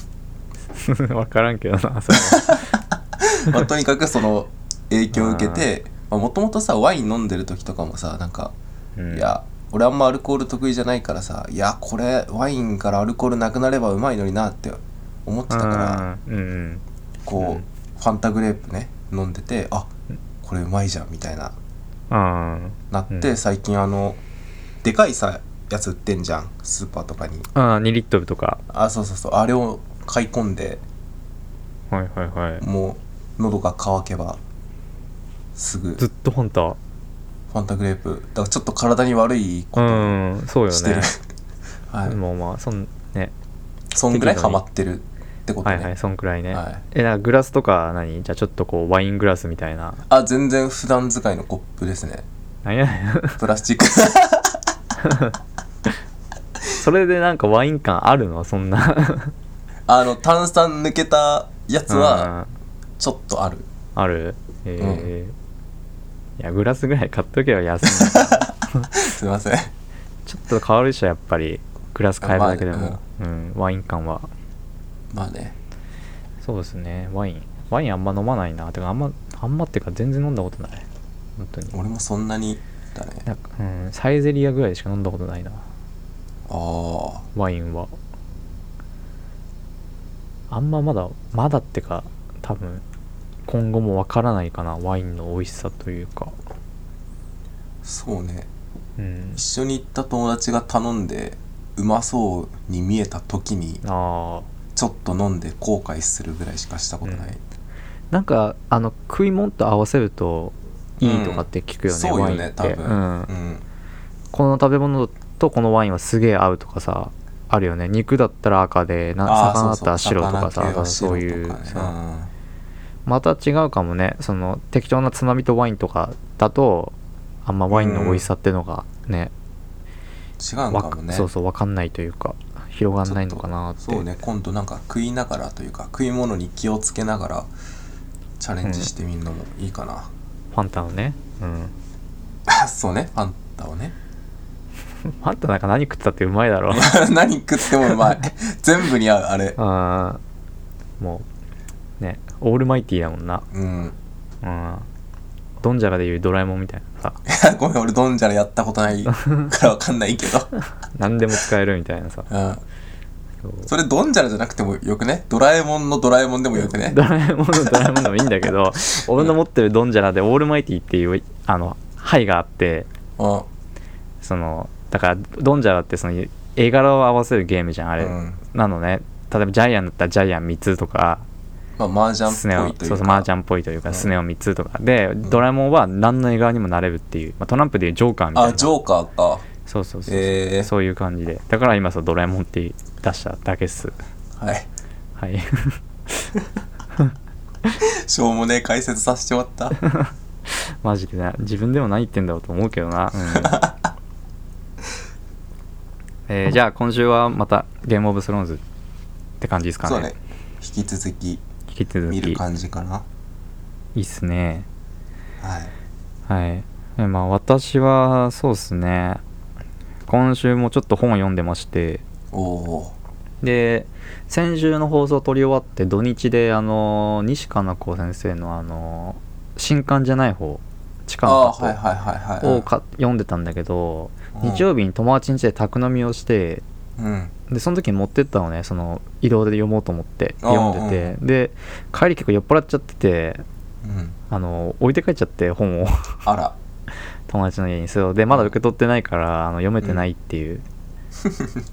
分からんけどな、それはま あ、とにかくその影響を受けてもともとさワイン飲んでる時とかもさなんか、うん いや俺あんまアルコール得意じゃないからさいやこれワインからアルコールなくなればうまいのになって思ってたからうんうん。こう、うんファンタグレープね飲んでてあこれうまいじゃんみたいなうん。なって、うん最近あのでかいさやつ売ってんじゃんスーパーとかにああ、2リットルとか。あそうそうそうあれを買い込んではいはいはい。もう喉が渇けばすぐずフっとファンタ。ァンタグレープだからちょっと体に悪いこうん、そうよとしてる、ね。はいでもまあ、そん、ね。そんぐらいハマってるってことはね、いはい、そんくらいね。はいえ、なんかグラスとか何じゃあちょっとこう、ワイングラスみたいな。あ全然普段使いのコップですね何 やプラスチック それでなんかワイン感あるのそんな。あの炭酸抜けたやつはうんちょっとある、あるえーいやグラスぐらい買っとけば安 いなすいませんちょっと変わるでしょやっぱりグラス変えるだけでも、まうんワイン感はまあねそうですねワインワインあんま飲まないなてかあんまあんまっていうか全然飲んだことない本当に俺もそんなにだねなんか、うん、サイゼリアぐらいしか飲んだことないなあワインはあんままだまだってか多分今後もわからないかなワインの美味しさというかあそうねうん一緒に行った友達が頼んでうまそうに見えた時にああちょっと飲んで後悔するぐらいしかしたことない、なんかあの食い物と合わせるといいとかって聞くよね、そうワよインねっ多て、分うんうんこの食べ物とこのワインはすげえ合うとかさあるよね肉だったら赤でなあー魚だったらそう白そうとか魚系さはそういう、白とかねそうまた違うかもねその適当なつまみとワインとかだとあんまワインの美味しさってのがね,うん、違うわんかか、もねそうそう分かんないというか広がんないのかなってそうね今度なんか食いながらというか食い物に気をつけながらチャレンジしてみるのもいいかな、 ファンタのねうんそうねファンタをね ファンタなんか何食ったってうまいだろ何食っても うまい全部に合うあれあーもうねオールマイティーだもんなうんうんドンジャラでいうドラえもんみたいなさ ごめん俺ドンジャラやったこと ないからわかんないけど、何でも使えるみたいなさうん、そうそれドンジャラじゃなくてもよくねドラえもんのドラえもんでもよくねドラえもんのドラえもんでもいいんだけ ど俺の持ってるドンジャラでオールマイティーっていうあの牌があってうんそのだからドンジャラってその絵柄を合わせるゲームじゃんあれ、うんなのね例えばジャイアンだったらジャイアン3つとかまあ麻雀スネっぽをいというかそうそうマージャンっぽいというか、うんスネを3つとかで、んドラえもんは何の絵柄にもなれるっていう、まあ、トランプでいうジョーカーみたいなあジョーカーかそうそうそうそう、えー、そういう感じでだから今そうドラえもんって出しただけっすはいはい しょうもねえ解説させてもらったマジでな自分でも何言ってんだろうと思うけどな、うん えーじゃあ今週はまたゲームオブスローンズって感じ ですかねそうね引き続き引き続見きるい感じかないっすねはいはいえまあ私はそうっすね今週もちょっと本を読んでましておおで先週の放送取り終わって土日であの西加奈子先生のあの新刊じゃない方地下あのあーはいはいはいはいをか読んでたんだけどうん日曜日に友達ん家で宅飲みをしてうんでその時に持ってったのねその移動で読もうと思って読んでてで帰り結構酔っ払っちゃっててうんあの置いて帰っちゃって本をあら友達の家にそうでまだ受け取ってないからあの読めてないっていう、